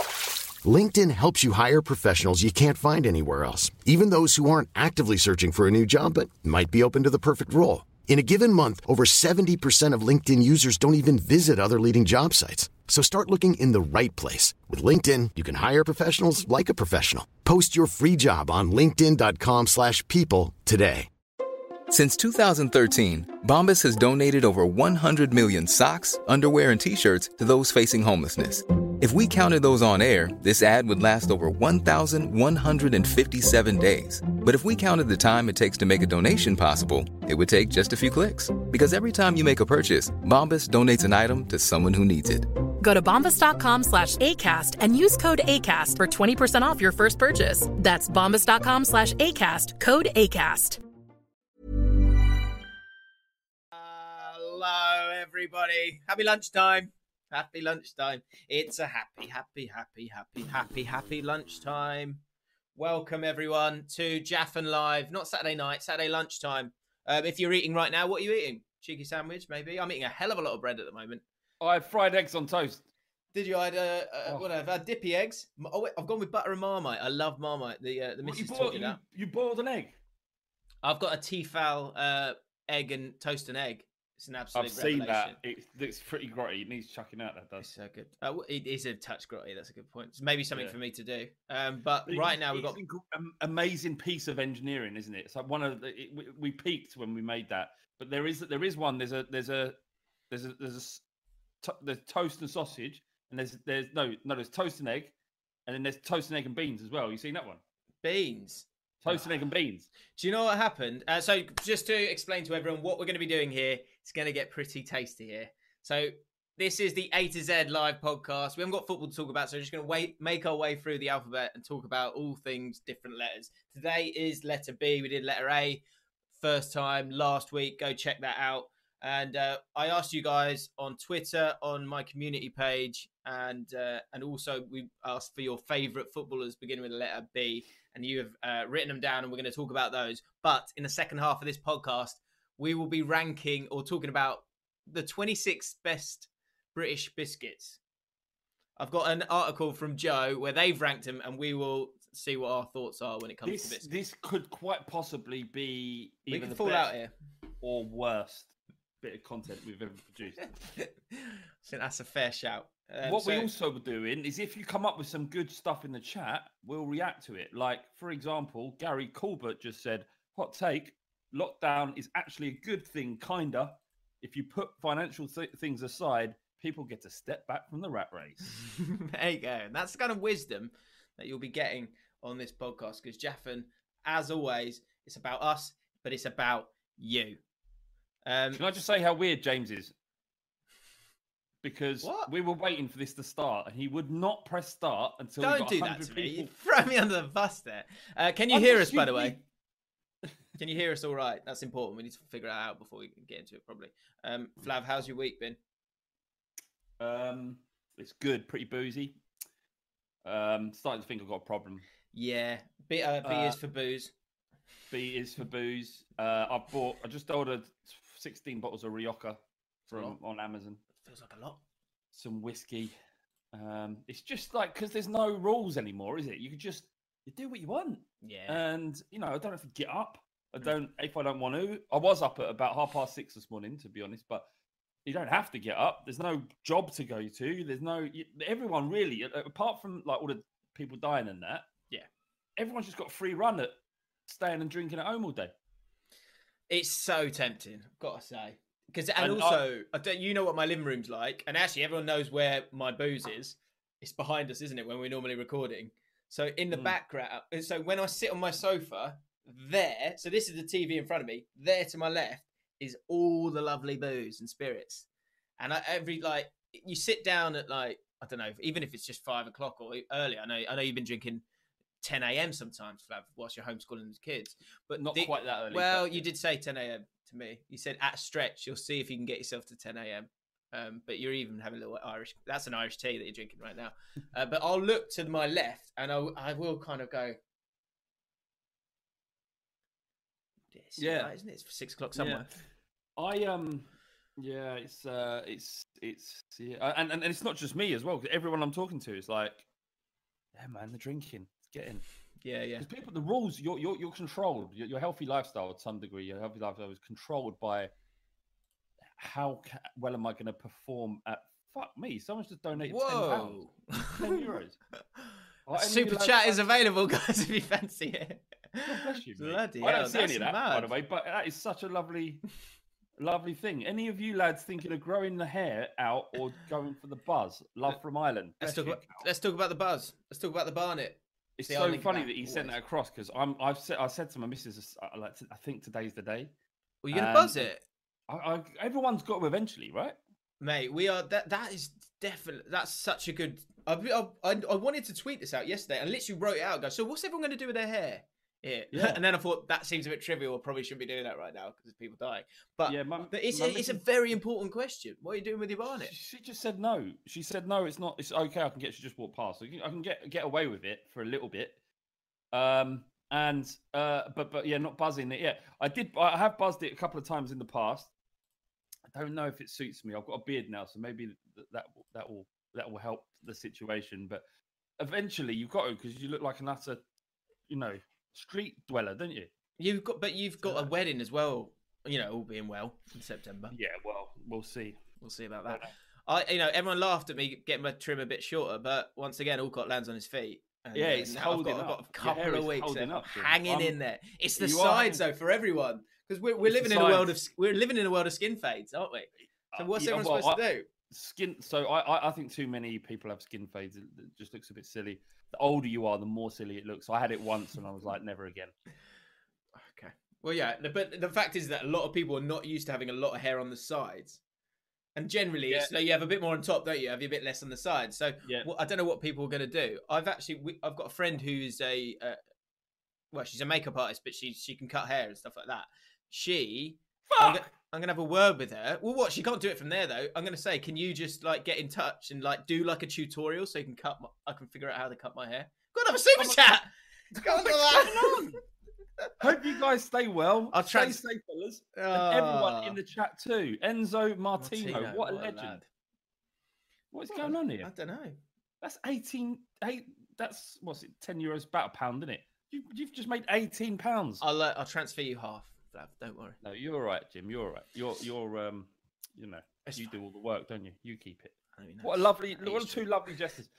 LinkedIn helps you hire professionals you can't find anywhere else, even those who aren't actively searching for a new job but might be open to the perfect role. In a given month, over 70% of LinkedIn users don't even visit other leading job sites. So start looking in the right place. With LinkedIn, you can hire professionals like a professional. Post your free job on linkedin.com slash people today. Since 2013, Bombas has donated over 100 million socks, underwear, and T-shirts to those facing homelessness. If we counted those on air, this ad would last over 1,157 days. But if we counted the time it takes to make a donation possible, it would take just a few clicks. Because every time you make a purchase, Bombas donates an item to someone who needs it. Go to bombas.com slash ACAST and use code ACAST for 20% off your first purchase. That's bombas.com slash ACAST, code ACAST. Hello, everybody. Happy lunchtime. Happy lunchtime. It's a happy, happy, happy, happy, happy, happy lunchtime. Welcome, everyone, to Jaffin Live. Not Saturday night, Saturday lunchtime. Um, if you're eating right now, what are you eating? Cheeky sandwich, maybe? I'm eating a hell of a lot of bread at the moment. I had fried eggs on toast. Did you? I had, uh, uh, Oh. what I've had dippy eggs. Oh, wait, I've gone with butter and marmite. I love marmite. The uh, the What, you, missus boiled, taught me you, you boiled an egg. I've got a Tefal uh, egg and toast and egg. It's an absolute I've seen revelation. that. It looks pretty grotty. It needs chucking out. That does. It's so good. Uh, it is a touch grotty. That's a good point. It's maybe something Yeah. for me to do. Um, but It's- right now we've got an amazing piece of engineering, isn't it? It's like one of the. It, we, we peaked when we made that, but there is there is one. There's a there's a there's a there's a there's toast and sausage, and there's there's no no there's toast and egg, and then there's toast and egg and beans as well. You seen that one? beans. Toast and egg and beans. Do you know what happened? Uh, so, just to explain to everyone what we're going to be doing here, it's going to get pretty tasty here. So, this is the A to Z live podcast. We haven't got football to talk about, so we're just going to wait, make our way through the alphabet and talk about all things different letters. Today is letter B. We did letter A first time last week. Go check that out. And uh, I asked you guys on Twitter, on my community page, and uh, and also we asked for your favourite footballers beginning with the letter B and you have uh, written them down, and we're going to talk about those. But in the second half of this podcast, we will be ranking or talking about the 26 best British biscuits. I've got an article from Joe where they've ranked them, and we will see what our thoughts are when it comes to This biscuits. this could quite possibly be we can the fall best out here. or worst bit of content we've ever produced. I think that's a fair shout. Um, what we also were doing is if you come up with some good stuff in the chat, we'll react to it. Like, for example, Gary Colbert just said, hot take, lockdown is actually a good thing, kinda. If you put financial th- things aside, people get to step back from the rat race. there you go. And that's the kind of wisdom that you'll be getting on this podcast because Jaffin, as always, it's about us, but it's about you. Um, Can I just say how weird James is? Because What? we were waiting for this to start, and he would not press start until we don't got do that 100 to me. You throw me under the bus there. Uh, can you I'm hear us, by the way? Can you hear us all right? That's important. We need to figure that out before we get into it probably. Um, Flav, how's your week been? Um, it's good, pretty boozy. Um, starting to think I've got a problem. Yeah, B, uh, B Uh, is for booze. B is for booze. Uh, I bought. I just ordered sixteen bottles of Rioja from on Amazon. It feels like a lot. Some whiskey. Um, it's just like because there's no rules anymore, is it? You can just you do what you want, Yeah. and you know I don't have to get up. I don't if I don't want to. I was up at about half past six this morning, to be honest, but you don't have to get up. There's no job to go to. There's no everyone really, apart from like all the people dying and that. Yeah. everyone's just got a free run at staying and drinking at home all day. It's so tempting, I've got to say. Because and, And also, I don't, you know what my living room's like, and actually, everyone knows where my booze is. It's behind us, isn't it? When we're normally recording. So in the Mm. background, so when I sit on my sofa, there. So this is the TV in front of me. There to my left is all the lovely booze and spirits, and I, every like you sit down at like I don't know, even if it's just five o'clock or early. I know, I know you've been drinking. 10 a.m. sometimes, Flav, whilst you're homeschooling the kids. But Not the- quite that early. well, but you yeah. did say 10 a.m. to me. You said at stretch, you'll see if you can get yourself to 10 a.m. Um, but you're even having a little Irish. That's an Irish tea that you're drinking right now. Uh, but I'll look to my left, and I'll, I will kind of go. Dear. It's Yeah. right, isn't it? It's for six o'clock somewhere. I um, yeah, it's uh, it's it's yeah, uh, and and, and it's not just me as well. everyone I'm talking to is like, yeah, man, the drinking, it's getting. Yeah, yeah. Because people, the rules, you're you're, you're controlled. Your, your healthy lifestyle, to some degree, your healthy lifestyle is controlled by how ca- well am I going to perform at. Fuck me! Someone's just donated ten pounds, ten euros. Are any of you Super chat is available, guys, if you fancy it. God bless you, mate. Bloody I don't see any of that, by the way, but that is such a lovely, lovely thing. Any of you lads thinking of growing the hair out or going for the buzz? Love from Ireland. Let's talk, about, let's talk about the buzz. Let's talk about the Barnet. It's See, so funny that he sent that across because I'm. I've said. I said to my missus, uh, like, I think today's the day. Were you going to Um, buzz it? I, I, everyone's got to eventually, right? Mate, we are that. That is definitely that's such a good. I, I, I I wanted to tweet this out yesterday and literally wrote it out. Go, so what's everyone going to do with their hair? Yeah. Yeah. and then I thought that seems a bit trivial. I probably shouldn't be doing that right now because there's people dying. But yeah, my, but it's my it's a very important question. What are you doing with your Barnet? She just said no. She said no. It's not. It's okay. I can get. She just walked past. I can, I can get get away with it for a little bit. Um. And uh. But but yeah, not buzzing it yet. I did. I have buzzed it a couple of times in the past. I don't know if it suits me. I've got a beard now, so maybe th- that will- that will that will help the situation. But eventually, you've got to because you look like an utter, you know, street dweller, don't you? You've got, but you've got a wedding as well. You know, all being well in September. Yeah. Well, we'll see. We'll see about that. I, you know, everyone laughed at me getting my trim a bit shorter, but once again, Allcott lands on his feet. And, Yeah, uh, it's holding I've got, up. I've got a couple of weeks up, hanging I'm- in there. It's the are sides though for everyone because we're, we're It's living in a world of we're living in a world of skin fades, aren't we? So Uh, what's yeah, everyone well, supposed I- to do? skin so I, I i think too many people have skin fades it just looks a bit silly the older you are the more silly it looks i had it once and i was like never again Okay. Well, yeah, the- but the fact is that a lot of people are not used to having a lot of hair on the sides. And generally, it's like you have a bit more on top, don't you? Have you a bit less on the sides? So Yeah. well, I don't know what people are going to do. I've actually, we, I've got a friend who's a, uh, well, she's a makeup artist, but she she can cut hair and stuff like that. She, Fuck! Go- I'm gonna have a word with her. Well, what? She can't do it from there though. I'm gonna say, can you just like get in touch and like do like a tutorial so you can cut? My, I can figure out how to cut my hair. Go on, have a super Oh chat. Go on, What's going on? hope you guys stay well I'll stay trans- safe fellas and everyone in Ah. the chat too enzo martino, Martino, what a what a legend lad. what is Well, going on here? I don't know. that's 18 eight that's what's it 10 euros about a pound isn't it you, you've just made 18 pounds I'll uh, I'll transfer you half, Don't worry. no you're all right jim you're all right you're you're um you know It's you fine. do all the work don't you you keep it I know. What a lovely, what two lovely gestures.